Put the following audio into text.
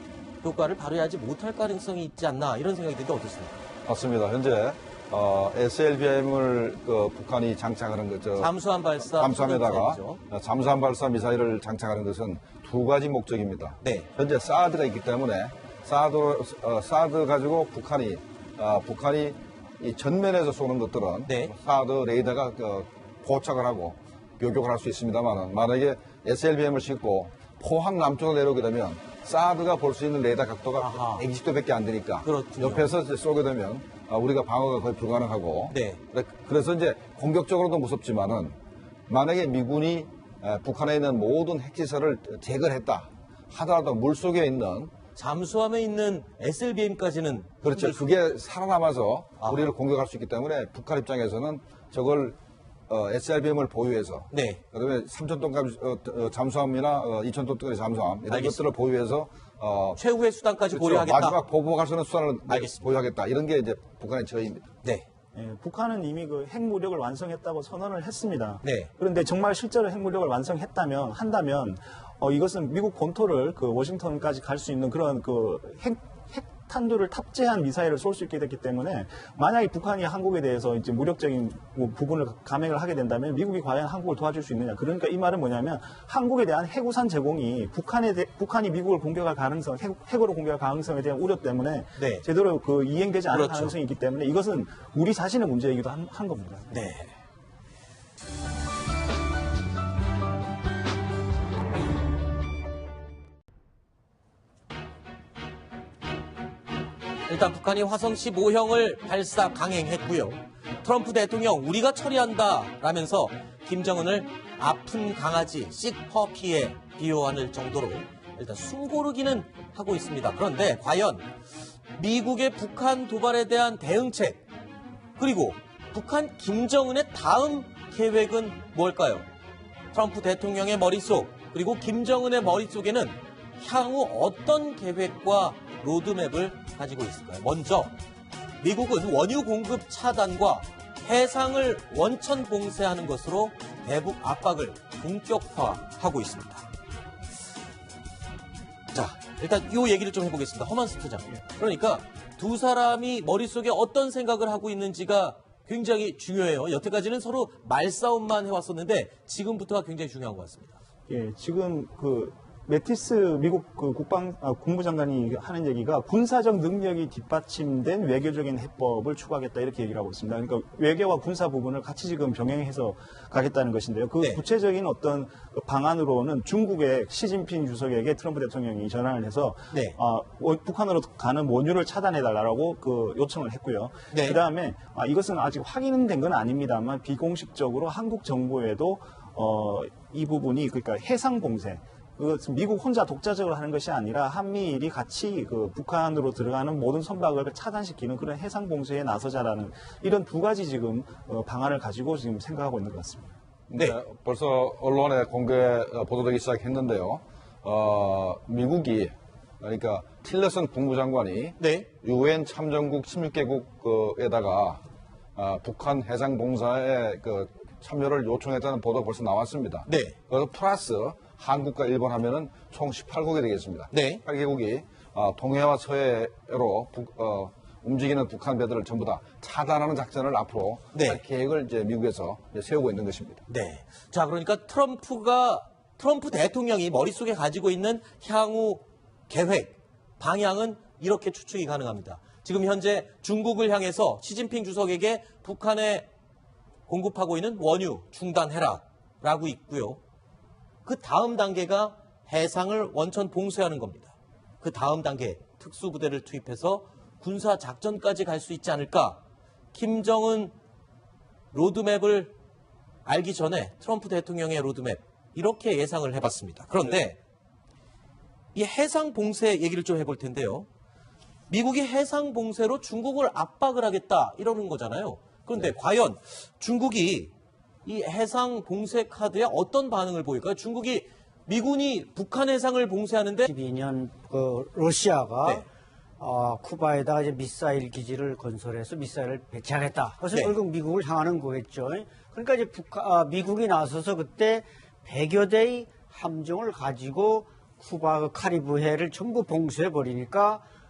효과를 발휘하지 못할 가능성이 있지 않나 이런 생각이 드는데 어떻습니까? 맞습니다. 현재 어, SLBM을 그 북한이 장착하는 거죠. 잠수함 발사 잠수함에다가. 어, 잠수함 발사 미사일을 장착하는 것은 두 가지 목적입니다. 네. 현재 사드가 있기 때문에 사드 어, 사드 가지고 북한이 어, 북한이 이 전면에서 쏘는 것들은 네. 사드 레이더가 그 포착을 하고 요격을 할 수 있습니다만 만약에 SLBM을 싣고 포항 남쪽으로 내려오게 되면 사드가 볼 수 있는 레이더 각도가 아하. 120도밖에 안 되니까 그렇군요. 옆에서 쏘게 되면 아, 우리가 방어가 거의 불가능하고 네. 그래- 그래서 이제 공격적으로도 무섭지만은 만약에 미군이 에, 북한에 있는 모든 핵시설을 제거를 했다 하더라도 물속에 있는 잠수함에 있는 SLBM까지는 그렇죠 그게 살아남아서 아하. 우리를 공격할 수 있기 때문에 북한 입장에서는 저걸 어, SRBM을 보유해서 네. 그다음에 3천 톤 잠수함이나 어, 2천 톤짜리 잠수함 이런 알겠습니다. 것들을 보유해서 어, 최후의 수단까지 그렇죠. 고려하겠다. 마지막 보복할 수 있는 수단을 알겠습니다. 보유하겠다 이런 게 이제 북한의 저의입니다. 네. 예, 북한은 이미 그 핵무력을 완성했다고 선언을 했습니다. 네. 그런데 정말 실제로 핵무력을 완성했다면 한다면 어, 이것은 미국 본토를 그 워싱턴까지 갈 수 있는 그런 그 핵, 핵 탄두를 탑재한 미사일을 쏠 수 있게 됐기 때문에 만약에 북한이 한국에 대해서 이제 무력적인 뭐 부분을 감행을 하게 된다면 미국이 과연 한국을 도와줄 수 있느냐? 그러니까 이 말은 뭐냐면 한국에 대한 해구산 제공이 북한에 대, 북한이 미국을 공격할 가능성, 핵, 핵으로 공격할 가능성에 대한 우려 때문에 네. 제대로 그 이행되지 않을 그렇죠. 가능성이 있기 때문에 이것은 우리 자신의 문제이기도 한, 한 겁니다. 네. 일단 북한이 화성 15형을 발사 강행했고요. 트럼프 대통령 우리가 처리한다 라면서 김정은을 아픈 강아지 씩퍼피에 비유하는 정도로 일단 숨고르기는 하고 있습니다. 그런데 과연 미국의 북한 도발에 대한 대응책 그리고 북한 김정은의 다음 계획은 뭘까요? 트럼프 대통령의 머릿속 그리고 김정은의 머릿속에는 향후 어떤 계획과 로드맵을 가지고 있을까요? 먼저 미국은 원유 공급 차단과 해상을 원천 봉쇄하는 것으로 대북 압박을 본격화하고 있습니다. 자, 일단 이 얘기를 좀 해보겠습니다. 허만스 투장. 그러니까 두 사람이 머릿속에 어떤 생각을 하고 있는지가 굉장히 중요해요. 여태까지는 서로 말싸움만 해왔었는데 지금부터가 굉장히 중요한 것 같습니다. 예, 지금 그 메티스 미국 그 국방 아, 국무장관이 하는 얘기가 군사적 능력이 뒷받침된 외교적인 해법을 추구하겠다 이렇게 얘기를 하고 있습니다. 그러니까 외교와 군사 부분을 같이 지금 병행해서 가겠다는 것인데요. 그 네. 구체적인 어떤 방안으로는 중국의 시진핑 주석에게 트럼프 대통령이 전화를 해서 네. 아, 원- 북한으로 가는 원유를 차단해 달라고 그 요청을 했고요. 네. 그 다음에 아, 이것은 아직 확인된 건 아닙니다만 비공식적으로 한국 정부에도 어, 이 부분이 그러니까 해상 봉쇄. 그것은 미국 혼자 독자적으로 하는 것이 아니라 한미일이 같이 그 북한으로 들어가는 모든 선박을 차단시키는 그런 해상 봉쇄에 나서자라는 이런 두 가지 지금 어, 방안을 가지고 지금 생각하고 있는 것 같습니다. 네. 네, 벌써 언론에 공개 어, 보도되기 시작했는데요. 어, 미국이 그러니까 틸러슨 국무장관이 네. 유엔 참전국 16개국에다가 어, 북한 해상 봉사에 그 참여를 요청했다는 보도 가 벌써 나왔습니다. 네. 그래서 플러스 한국과 일본 하면은 총 18국이 되겠습니다. 네. 8개국이 어, 동해와 서해로 북- 어, 움직이는 북한 배들을 전부 다 차단하는 작전을 앞으로 네. 할 계획을 이제 미국에서 이제 세우고 있는 것입니다. 네. 자, 그러니까 트럼프가, 트럼프 대통령이 머릿속에 가지고 있는 향후 계획, 방향은 이렇게 추측이 가능합니다. 지금 현재 중국을 향해서 시진핑 주석에게 북한에 공급하고 있는 원유 중단해라 라고 있고요. 그 다음 단계가 해상을 원천 봉쇄하는 겁니다. 그 다음 단계 특수부대를 투입해서 군사 작전까지 갈 수 있지 않을까? 김정은 로드맵을 알기 전에 트럼프 대통령의 로드맵 이렇게 예상을 해봤습니다. 그런데 이 해상 봉쇄 얘기를 좀 해볼 텐데요. 미국이 해상 봉쇄로 중국을 압박을 하겠다 이러는 거잖아요. 그런데 과연 중국이 이 해상 봉쇄 카드에 어떤 반응을 보일까요? 중국이 미군이 북한 해상을 봉쇄하는데 12년 그 러시아가 네. 어, 쿠바에다가 이제 미사일 기지를 건설해서 미사일을 배치하겠다. 그래서 네. 결국 미국을 향하는 거겠죠. 그러니까 이제 북한, 아, 미국이 나서서 그때 100여 대의 함정을 가지고 쿠바 그 카리브해를 전부 봉쇄해 버리니까